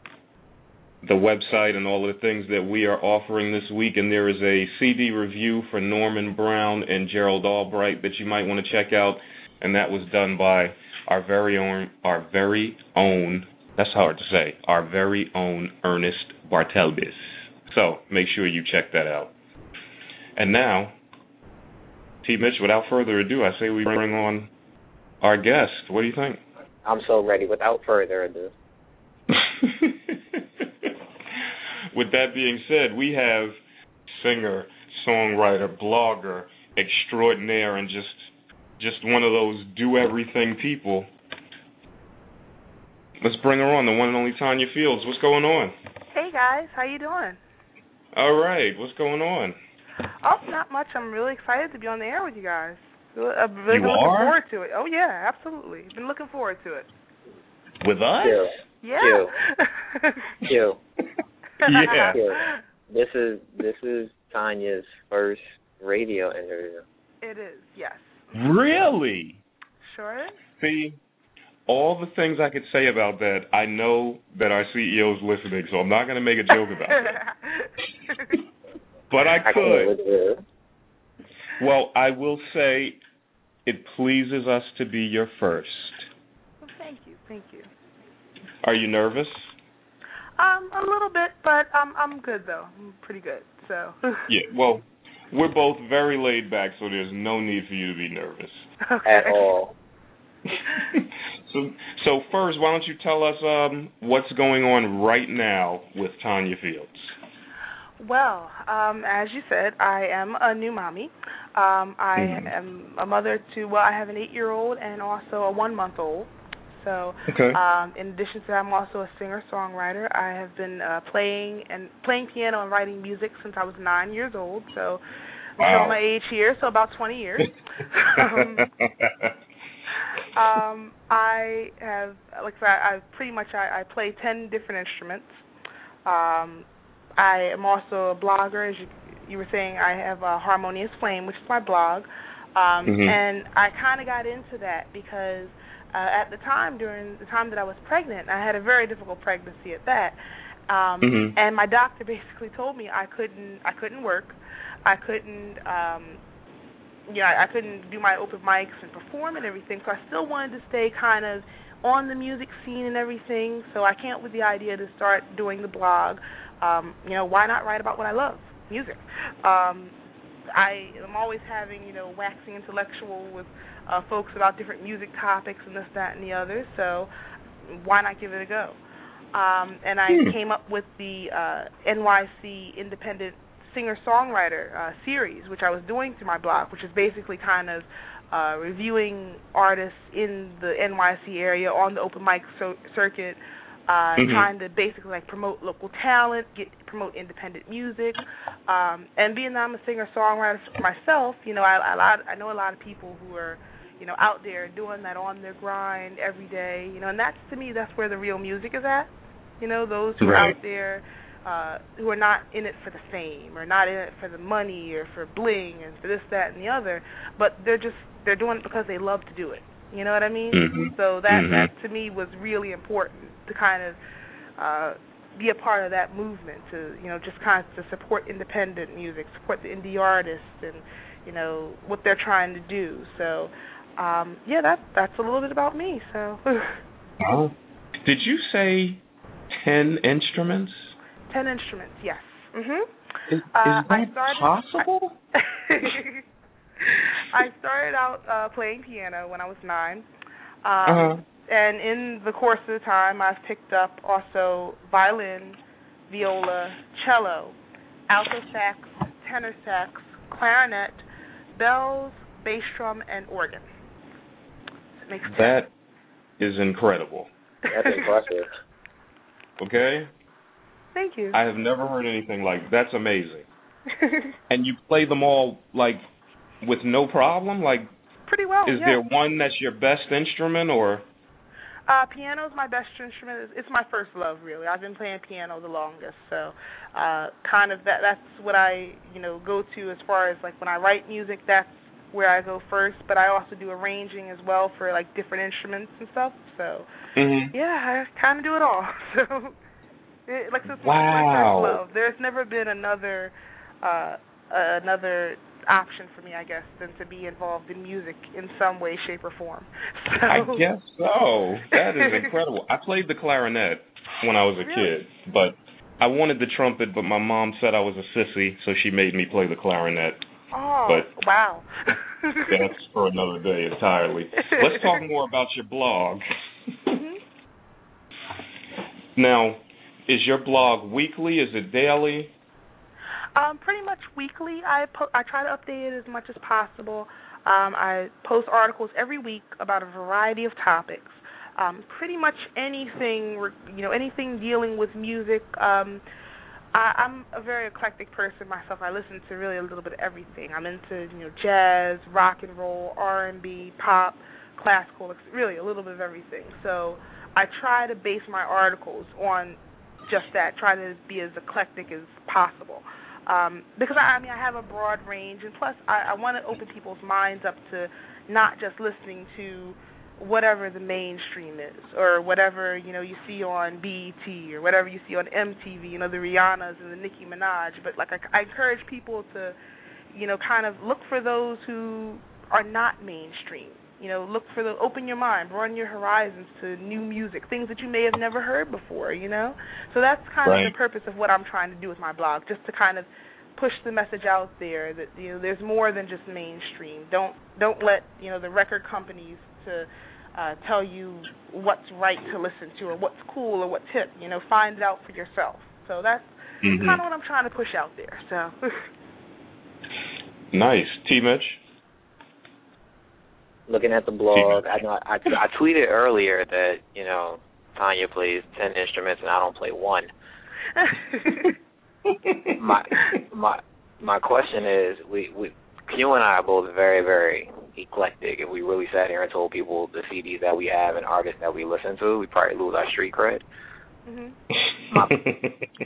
the website and all the things that we are offering this week. And there is a CD review for Norman Brown and Gerald Albright that you might want to check out. And that was done by our very own, our very own. That's hard to say. Our very own Ernest Bartelbis. So make sure you check that out. And now, T. Mitch, without further ado, I say we bring on our guest. What do you think? I'm so ready. Without further ado, With that being said, we have singer, songwriter, blogger, extraordinaire, and just just one of those do everything people. Let's bring her on, the one and only Tanya Fields. What's going on? Hey guys, how you doing? All right, what's going on? Oh, not much. I'm really excited to be on the air with you guys. I've uh, really You been looking are? forward to it. Oh yeah, absolutely. Been looking forward to it. With us? Q, Yeah. Q, Yeah. Q. This is this is Tanya's first radio interview. it is. Yes. Really? Sure. See, all the things I could say about that, I know that our CEO's listening, so I'm not going to make a joke about it. But I I could. Well, I will say it pleases us to be your first. well, thank you. Thank you. Are you nervous? Um, a little bit, but I'm I'm good though. I'm pretty good. So. Yeah, well, we're both very laid back, so there's no need for you to be nervous. okay. At all. so, so first, why don't you tell us um, what's going on right now with Tanya Fields? Well, um, as you said, I am a new mommy. Um, I Mhm. am a mother to well, I have an eight-year-old and also a one-month-old. So, Okay. um, in addition to that, I'm also a singer-songwriter. I have been uh, playing and playing piano and writing music since I was nine years old. So, Wow. my age here, so about 20 years. um, um, I have, like I said, I, pretty much I, I play ten different instruments. Um, I am also a blogger, as you, you were saying. I have a Harmonious Flame, which is my blog, um, Mhm. and I kind of got into that because uh, at the time, during the time that I was pregnant, I had a very difficult pregnancy at that. Um, Mhm. And my doctor basically told me I couldn't, I couldn't work, I couldn't. Um, you know, I, I couldn't do my open mics and perform and everything, so I still wanted to stay kind of on the music scene and everything. So I came up with the idea to start doing the blog. Um, you know, why not write about what I love, music? Um, I am always having, you know, waxing intellectual with uh, folks about different music topics and this, that, and the other. So why not give it a go? Um, and I Hmm. came up with the uh, NYC Independent singer-songwriter uh, series, which I was doing through my blog, which is basically kind of uh, reviewing artists in the NYC area on the open mic so- circuit, uh, Mhm. trying to basically like promote local talent, get promote independent music, um, and being that I'm a singer-songwriter myself, you know, I, I, lot, I know a lot of people who are you know out there doing that on their grind every day, you know, and that's to me that's where the real music is at. You know, those who are out there uh who are not in it for the fame or not in it for the money or for bling and for this, that and the other, but they're just they're doing it because they love to do it. You know what I mean? Mhm. So that Mhm. that to me was really important to kind of uh be a part of that movement to you know just kind of to support independent music, support the indie artists and you know what they're trying to do. So um yeah, that that's a little bit about me. So Oh. Did you say ten instruments? Ten instruments, yes. Mhm. Is, is Uh, that I started- possible? I started out uh playing piano when I was nine. Um Uh-huh. And in the course of the time I've picked up also violin, viola, cello, alto sax, tenor sax, clarinet, bells, bass drum and organ. It makes ten. That is incredible. That's impressive. Okay? Thank you. I have never heard anything like that's amazing. And you play them all like with no problem? Like Pretty well. is yeah. there one that's your best instrument or Uh, piano is my best instrument. It's, it's my first love, really. I've been playing piano the longest, so uh, kind of that. That's what I, you know, go to as far as like when I write music. That's where I go first. But I also do arranging as well for like different instruments and stuff. So mm-hmm. yeah, I kind of do it all. So it, like this is my Wow. first love. There's never been another uh, another option for me, I guess, than to be involved in music in some way, shape, or form. So, I guess so. That is incredible. I played the clarinet when I was a Really? kid, but I wanted the trumpet, but my mom said I was a sissy, so she made me play the clarinet. Oh, But- wow. That's for another day entirely. Let's talk more about your blog. Mhm. Now, is your blog weekly? Is it daily? Um, pretty much weekly. I po- I try to update it as much as possible. Um, I post articles every week about a variety of topics. Um, pretty much anything, you know, anything dealing with music. Um, I, I'm a very eclectic person myself. I listen to really a little bit of everything. I'm into you know jazz, rock and roll, R&B, pop, classical. Really a little bit of everything. So I try to base my articles on just that. Try to be as eclectic as possible. Um, because I, I mean I have a broad range, and plus I, I want to open people's minds up to not just listening to whatever the mainstream is, or whatever you know you see on BET, or whatever you see on MTV, you know the Rihannas and the Nicki Minaj. But like I, I encourage people to, you know, kind of look for those who are not mainstream. You know, look for the open your mind, broaden your horizons to new music, things that you may have never heard before. You know, so that's kind Right. of the purpose of what I'm trying to do with my blog, just to kind of push the message out there that you know there's more than just mainstream. Don't don't let you know the record companies to uh, tell you what's right to listen to or what's cool or what's hip. You know, find it out for yourself. So that's Mhm. kind of what I'm trying to push out there. So Nice. T. Mitch? Looking at the blog, I know I, I tweeted earlier that you know Tanya plays ten instruments and I don't play one. My my my question is, we we you and I are both very very eclectic. If we really sat here and told people the CDs that we have and artists that we listen to, we probably lose our street cred. mhm.